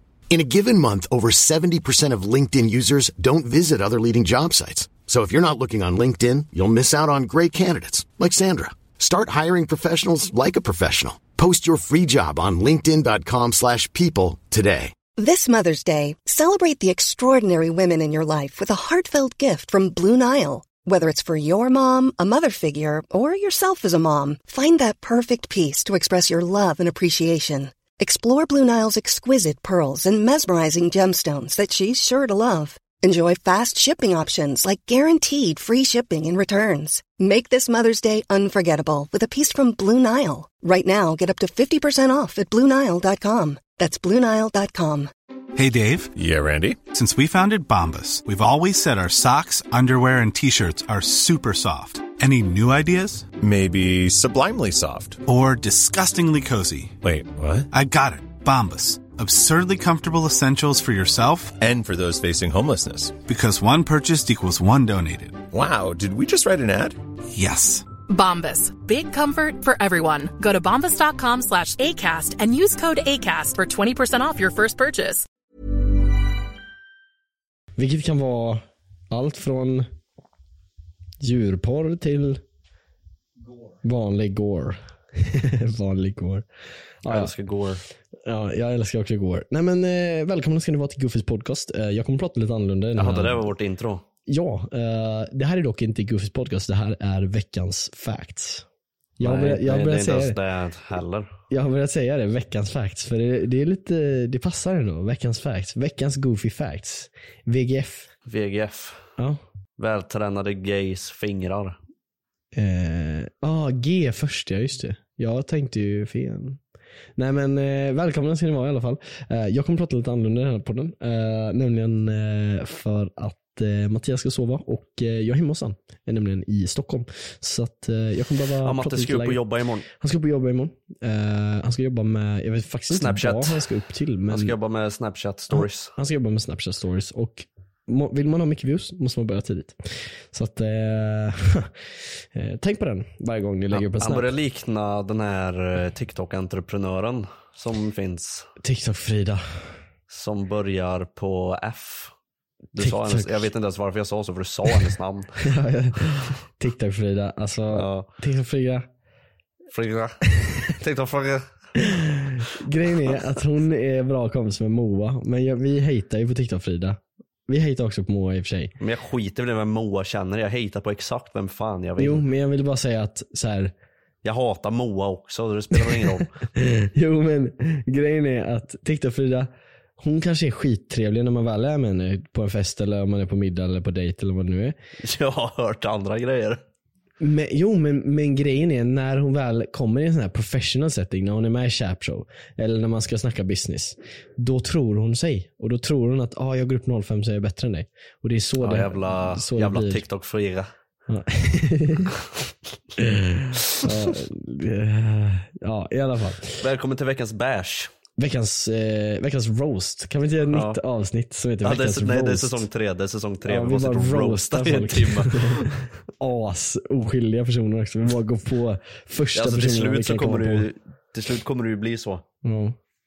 In a given month, over 70% of LinkedIn users don't visit other leading job sites. So if you're not looking on LinkedIn, you'll miss out on great candidates like Sandra. Start hiring professionals like a professional. Post your free job on linkedin.com/people today. This Mother's Day, celebrate the extraordinary women in your life with a heartfelt gift from Blue Nile. Whether it's for your mom, a mother figure, or yourself as a mom, find that perfect piece to express your love and appreciation. Explore Blue Nile's exquisite pearls and mesmerizing gemstones that she's sure to love. Enjoy fast shipping options like guaranteed free shipping and returns. Make this Mother's Day unforgettable with a piece from Blue Nile. Right now, get up to 50% off at BlueNile.com. That's BlueNile.com. Hey Dave, Yeah, Randy. since we founded Bombus, we've always said our socks, underwear, and t shirts are super soft. Any new ideas? Maybe sublimely soft. Or disgustingly cozy? Wait, what? I got it. Bombus. Absurdly comfortable essentials for yourself And for those facing homelessness. because one purchased equals one donated. Wow, did we just write an ad? Yes. Bombas. Big comfort for everyone. Go to bombas.com slash ACAST and use code ACAST for 20% off your first purchase. Vilket kan vara allt från djurporr till vanlig gore. vanlig gore. Ja, Jag ja. älskar Gore. ja, jag älskar också gore. Nej men eh, välkomna ska ni vara till Goofys podcast. Eh, jag kommer prata lite annorlunda. Jaha, det där var vårt intro. Ja, eh, det här är dock inte Goofys podcast. Det här är veckans facts. Jag har, Nej, börjat, jag, har det, det är börjat inte säga det. det heller. jag har börjat säga det, veckans facts. För det, det är lite, det passar ändå. Veckans facts. Veckans Goofy facts. VGF. VGF. Ja. Vältränade gays fingrar. Eh, ah, G först ja, just det. Jag tänkte ju fel. Nej men eh, välkomna ska ni vara i alla fall. Eh, jag kommer prata lite annorlunda i den här podden. Eh, nämligen eh, för att eh, Mattias ska sova och eh, jag är hemma hos han. Jag är nämligen i Stockholm. Så att eh, jag kommer behöva Ja, Matte ska upp och jobba imorgon. Han ska upp och jobba imorgon. Eh, han ska jobba med, jag vet faktiskt inte Snapchat. vad han ska upp till. Men Han ska jobba med Snapchat stories. han ska jobba med Snapchat stories och vill man ha mycket views måste man börja tidigt. Så att, eh, eh, tänk på den varje gång ni lägger upp en Han snap. börjar likna den här eh, TikTok-entreprenören som finns. TikTok-Frida. Som börjar på F. Du sa hennes, jag vet inte ens varför jag sa så för du sa hennes namn. TikTok-Frida. Alltså, Ja. TikTok-Frida. Frida. TikTok-Frida. Grejen är att hon är bra kompis med Moa, men jag, vi hatar ju på TikTok-Frida. Vi hatar också på Moa i och för sig. Men jag skiter i vem Moa känner. Jag hatar på exakt vem fan jag vill. Jo, men jag vill bara säga att så här, Jag hatar Moa också, det spelar väl ingen roll. Jo men grejen är att TikTok-Frida, hon kanske är skittrevlig när man väl är med henne på en fest eller om man är på middag eller på dejt eller vad det nu är. Jag har hört andra grejer. Men, jo men, men grejen är när hon väl kommer i en sån här professional setting, när hon är med i Chap Show eller när man ska snacka business. Då tror hon sig och då tror hon att ah, jag går upp 05 så är jag bättre än dig. Och det är så Ja, det, jävla så jävla blir. TikTok-friga. Ja. ja, ja, i alla fall. Välkommen till veckans bash. Veckans, eh, veckans roast. Kan vi inte göra ett Ja. nytt avsnitt som heter Ja, det, veckans är, nej, det är roast? säsong tre. Det är säsong tre. Ja, vi vi måste roasta roastar i en timme. As oskyldiga personer också. Vi bara går på första Alltså, till, personerna vi slut så kan kommer komma det, på. till slut kommer det ju bli så. Ja.